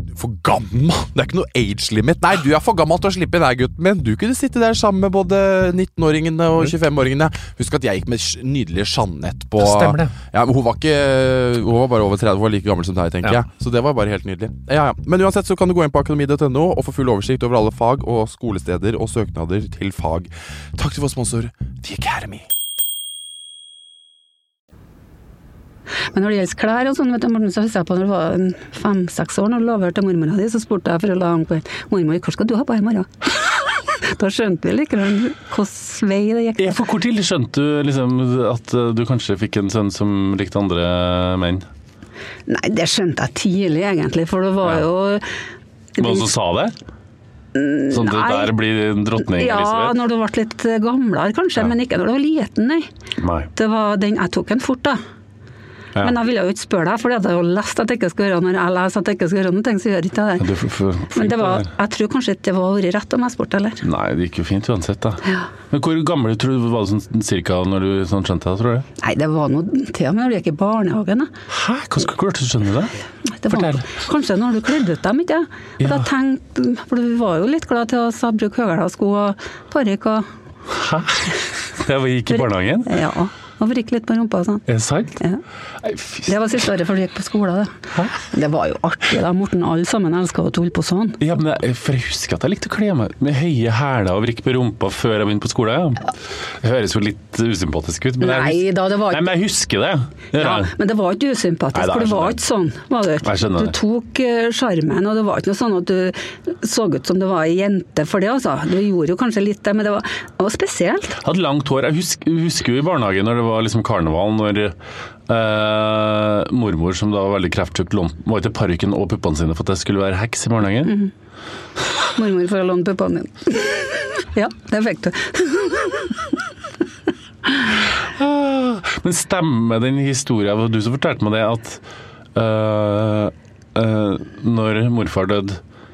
For gammel! Det er ikke noe age limit. Nei, du er for gammel til å slippe inn her, gutten min. Du kunne sitte der sammen med både 19-åringene og 25-åringene. Husk at jeg gikk med sj- nydelige Jeanette på Stemmer Mm. det. Ja, men hun var ikke Hun var bare over 30, hun var like gammel som deg, tenker Ja. jeg. Så det var bare helt nydelig. Ja, ja. Men uansett så kan du gå inn på akademi.no og få full oversikt over alle fag og skolesteder og søknader til fag. Takk til vår sponsor The Academy. Men når det gjelder klær og sånn, vet du, Morten, så husker jeg på når jeg var fem-seks år, når du lå over til mormora di, så spurte jeg for å la ham gå inn. Mormor, hva skal du ha på i morgen? da skjønte vi likevel hvilken vei det gikk. Ja, for hvor tidlig skjønte du liksom, at eh, du kanskje fikk en sønn som likte andre menn? Nei, det skjønte jeg tidlig, egentlig, for det var Ja. jo Var det noen som sa det? Sånn at det Mm, nei. der blir en dronning Ja, Elisabeth? når du ble litt eh, gamlere, kanskje, men ikke når du var liten, nei. Nei. Det var den jeg tok den fort, da. Ja. Men jeg ville jo ikke spørre deg, for jeg hadde jo lest at jeg ikke skal gjøre når jeg leser at jeg ikke skal gjøre noe, ting, så gjør jeg ikke Ja, det. Du er for, for, flink Men det til var, her. jeg tror kanskje ikke det var vært rett om jeg spurte, eller? Nei, det gikk jo fint uansett, da. Ja. Men hvor gammel tror du var du sånn cirka når du sånn, skjønte det, tror du? Nei, det var noe til og med når du gikk i barnehagen. da. Hæ, hvordan klarte du å skjønne det? Det var, Fortell. kanskje når du kledde ut dem, ikke Og Da Ja. tenkte, for du var jo litt glad til å sa- bruke høyhæla sko og parykk og Hæ? Det var- gikk i barnehagen? Ja, og vrikke litt på rumpa og sånn. Er det sant? Ja. Nei, fy s- Det var siste året før du gikk på skolen, det. Hæ? Det var jo artig, da. Morten, alle sammen elska å tulle på sånn. Ja, men jeg, for jeg husker at jeg likte å kle meg ut med høye hæler og vrikke på rumpa før jeg begynte på skolen. Ja. Det høres jo litt usympatisk ut, men, jeg, Nei da, det var Nei, men jeg husker det. det Ja, gjør jeg. men det var ikke Nei, usympatisk, da, for det jeg var skjønner. ikke sånn. Var det ikke. Jeg skjønner Du det. tok eh, sjarmen, og det var ikke noe sånn at du så ut som det var ei jente for det, altså. Du gjorde jo kanskje litt det, men det var, det var spesielt. Hadde langt hår. Jeg husker, husker jo i barnehagen når det var liksom karneval, når eh, mormor, som da var veldig krefttjukk, lån- var til parykken og puppene sine for at jeg skulle være heks i barnehagen. Mormor får låne puppene dine. ja, det fikk du. Ah, Men stemmer den historien Det var du som fortalte meg det, at eh, eh, når morfar døde